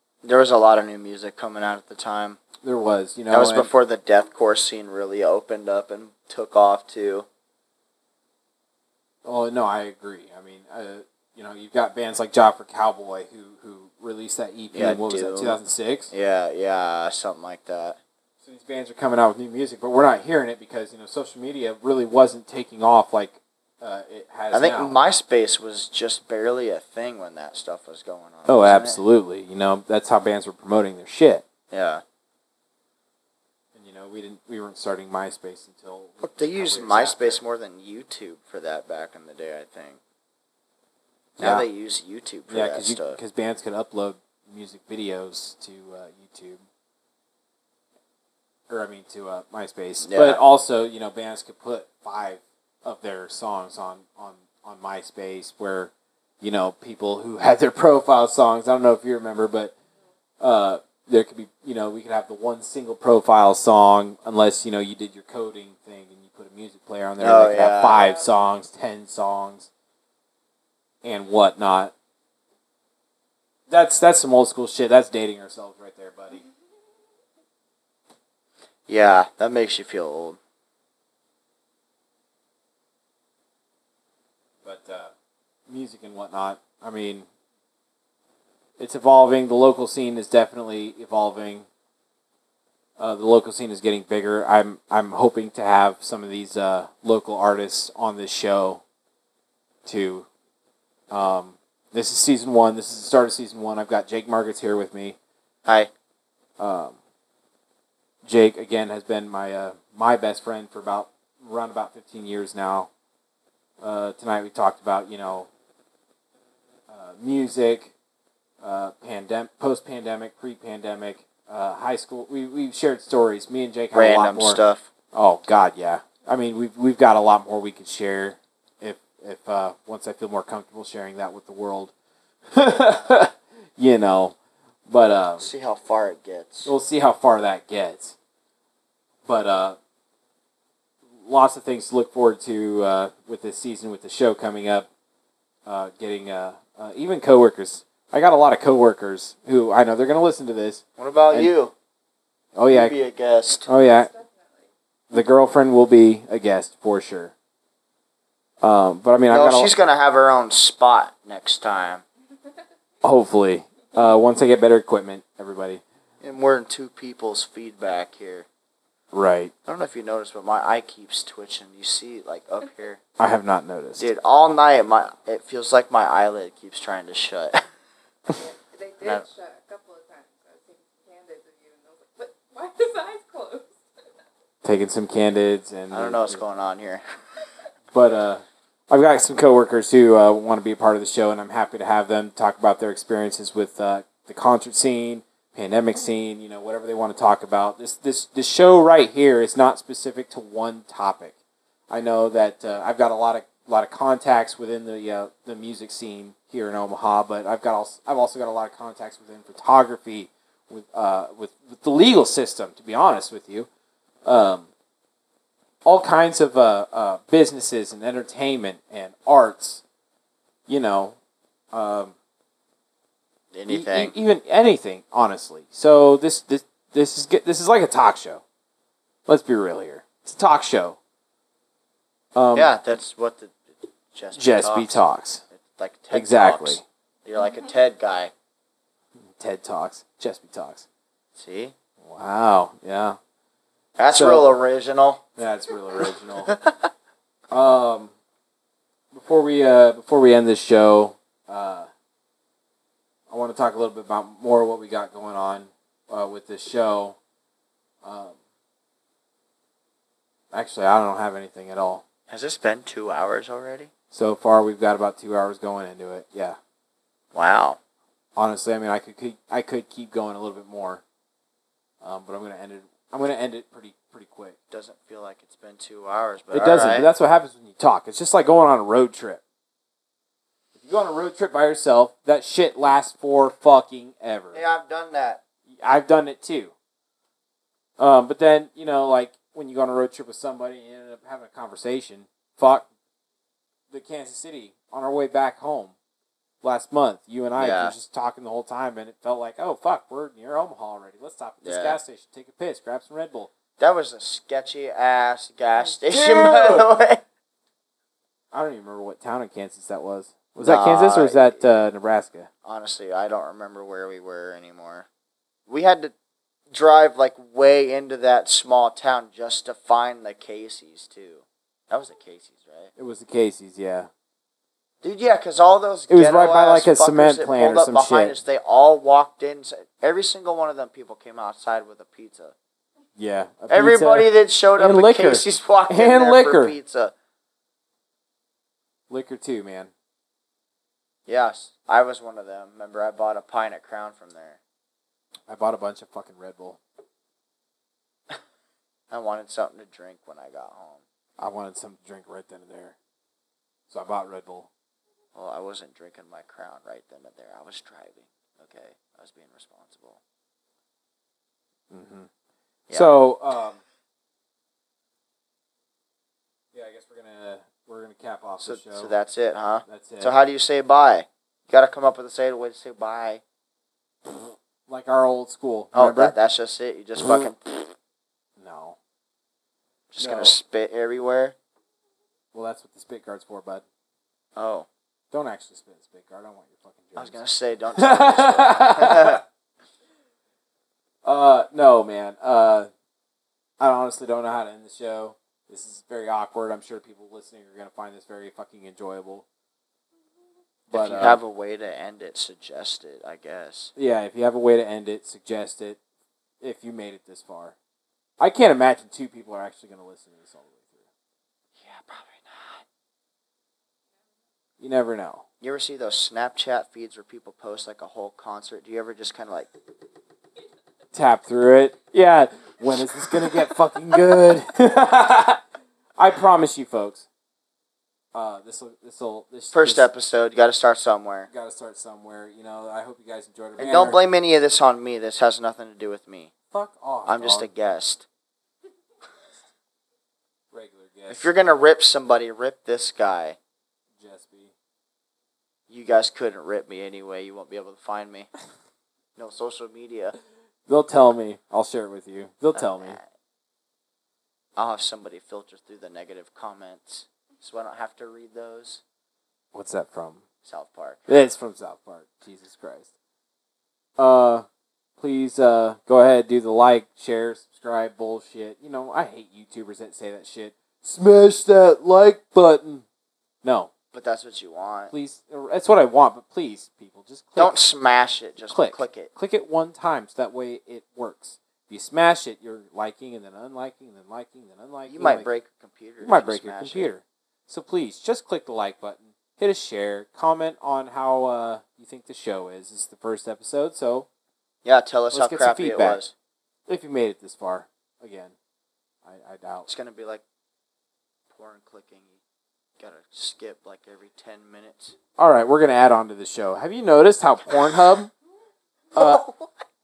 There was a lot of new music coming out at the time. there was you know that was and- before the deathcore scene really opened up and took off too. oh no i agree i mean uh, you know you've got bands like job for cowboy who who released that ep Yeah, in, what was that Doom. 2006 Yeah, yeah, something like that. so these bands are coming out with new music but we're not hearing it because you know social media really wasn't taking off like uh, it has I think now. MySpace was just barely a thing when that stuff was going on. oh wasn't it? absolutely you know that's how bands were promoting their shit Yeah. And you know, we didn't we weren't starting MySpace until Look, they a couple used years MySpace after. more than YouTube for that back in the day, I think. Now Yeah. they use YouTube for Yeah, that because stuff. because bands could upload music videos to uh, YouTube, or I mean to uh, MySpace. Yeah. But also, you know, bands could put five of their songs on on on MySpace, where you know people who had their profile songs. I don't know if you remember, but uh, there could be you know we could have the one single profile song unless you know you did your coding thing and you put a music player on there. Oh, they could yeah. have five songs, ten songs, and whatnot. That's that's some old school shit. That's dating ourselves right there, buddy. Yeah, that makes you feel old. But uh, music and whatnot. I mean, it's evolving. The local scene is definitely evolving. Uh, the local scene is getting bigger. I'm I'm hoping to have some of these uh, local artists on this show. To, um, this is season one. This is the start of season one. I've got Jake Markets here with me. Hi. Um, Jake again has been my uh, my best friend for about around about fifteen years now. Uh, tonight we talked about you know uh, music, uh, pandem- post pandemic, pre pandemic, uh, high school. We we shared stories. Me and Jake had a lot Random more. stuff. Oh God, yeah. I mean, we've we've got a lot more we could share if if uh, once I feel more comfortable sharing that with the world. you know, but um, See how far it gets. We'll see how far that gets. But uh, lots of things to look forward to uh, with this season, with the show coming up, uh, getting uh, uh, even coworkers. I got a lot of coworkers who I know they're going to listen to this. What about And- you? Oh yeah, You be a guest. oh yeah. Definitely. The girlfriend will be a guest for sure. Um, but I mean, I've no, got she's gonna have her own spot next time, a, hopefully uh, once I get better equipment, everybody. and we're in two people's feedback here. Right. I don't know if you noticed, but my eye keeps twitching. You see, like up here, I have not noticed. dude. All night, my it feels like my eyelid keeps trying to shut. They did That- shut a couple of times. I was taking candids of you, and I was like, but why are his eyes closed? Taking some candids and I don't know what's going on here. But uh, I've got some coworkers who uh, want to be a part of the show, and I'm happy to have them talk about their experiences with uh, the concert scene, pandemic scene, you know, whatever they want to talk about. This this this show right here is not specific to one topic. I know that uh, I've got a lot of lot of contacts within the uh, the music scene here in Omaha, but I've got also, I've also got a lot of contacts within photography, with uh, with, with the legal system. To be honest with you, um, all kinds of uh, uh, businesses and entertainment and arts, you know, um, e- e- Anything? even anything, honestly. So this this this is get, this is like a talk show. Let's be real here. It's a talk show. Um, yeah, that's what the just Jess B talks. talks. like TED Exactly. Talks. You're like a TED guy. TED talks. Jess B talks. See, Wow. Yeah. That's So- real original. That's real original. um, before we uh, before we end this show, uh, I want to talk a little bit about more what we got going on uh, with this show. Um, actually, I don't have anything at all Has this been two hours already? so far. We've got about two hours going into it. Yeah, Wow. honestly, I mean, I could keep, I could keep going a little bit more, um, but I'm gonna end it. I'm gonna end it pretty pretty quick. Doesn't feel like it's been two hours, but it doesn't. alright. But that's what happens when you talk. It's just like going on a road trip. If you go on a road trip by yourself, that shit lasts for fucking ever. Hey, I've done that. I've done it too. Um, but then you know, like when you go on a road trip with somebody and you end up having a conversation. Fuck the Kansas City on our way back home last month. You and I Yeah. were just talking the whole time, and it felt like, oh fuck, we're near Omaha already. Let's stop at this Yeah. gas station, take a piss, grab some Red Bull. That was a sketchy ass gas station, Dude! by the way. I don't even remember what town in Kansas that was. Was that Nah, Kansas or was that uh, Nebraska? Honestly, I don't remember where we were anymore. We had to drive like way into that small town just to find the Casey's too. That was the Casey's, right? It was the Casey's, yeah. Dude, yeah, because all those It was ghetto right by, like, ass a fuckers cement that plant pulled or up some behind shit. Us, they all walked in. Every single one of them people came outside with a pizza. Yeah. a pizza. Everybody that showed up and at liquor. Casey's walked in And there liquor. for pizza. Liquor too, man. Yes, I was one of them. Remember, I bought a pint of Crown from there. I bought a bunch of fucking Red Bull. I wanted something to drink when I got home. I wanted something to drink right then and there. So I bought Red Bull. Well, Oh, I wasn't drinking my Crown right then and there. I was driving. Okay, I was being responsible. Mm-hmm. Yeah. So, um, yeah, I guess we're gonna we're gonna cap off So, the show. so that's it, huh? that's it. So how do you say bye? You gotta come up with a say way to say bye. like our old school. Oh, remember? that, that's just it. You just fucking no. just No. gonna spit everywhere. Well, that's what the spit guard's for, bud. Oh, Don't actually spit in spit guard. I don't want your fucking. I was germs. gonna say don't. tell me this. uh, no, man. Uh, I honestly don't know how to end the show. This is very awkward. I'm sure people listening are gonna find this very fucking enjoyable. But if you uh, have a way to end it, suggest it. I guess. yeah, if you have a way to end it, suggest it. If you made it this far, I can't imagine two people are actually gonna listen to this all the way through. Yeah, probably not. You never know. You ever see those Snapchat feeds where people post like a whole concert? Do you ever just kind of like Tap through it. Yeah. When is this gonna get fucking good? I promise you, folks. Uh, this will this will this first this, episode? You got to start somewhere. got to start somewhere. You know, I hope you guys enjoyed it. And Man, don't blame any of this on me. This has nothing to do with me. Fuck off. I'm just a dog. guest. regular guest. If you're gonna rip somebody, rip this guy. Jespy. You guys couldn't rip me anyway. You won't be able to find me. No social media. They'll tell me. I'll share it with you. They'll Uh, tell me. I'll have somebody filter through the negative comments, so I don't have to read those. What's that from? South Park. It's from South Park. Jesus Christ. Uh, please uh go ahead, do the like, share, subscribe, bullshit. You know, I hate YouTubers that say that shit. Smash that like button. No, But that's what you want. please. That's what I want, but please, people, just click Don't smash it. Just Click. click, it. click it one time so that way it works. If you smash it, you're liking and then unliking and then liking and then unliking. You might like- break your computer. you if might break your smash it. computer. So please just click the like button, hit a share, comment on how uh, you think the show is. This is the first episode, so Yeah, tell us Let's how get some crappy it feedback. was. if you made it this far, again, I, I doubt. It's gonna be like porn clicking. You gotta skip like every ten minutes. All right, we're gonna add on to the show. Have you noticed how Pornhub uh,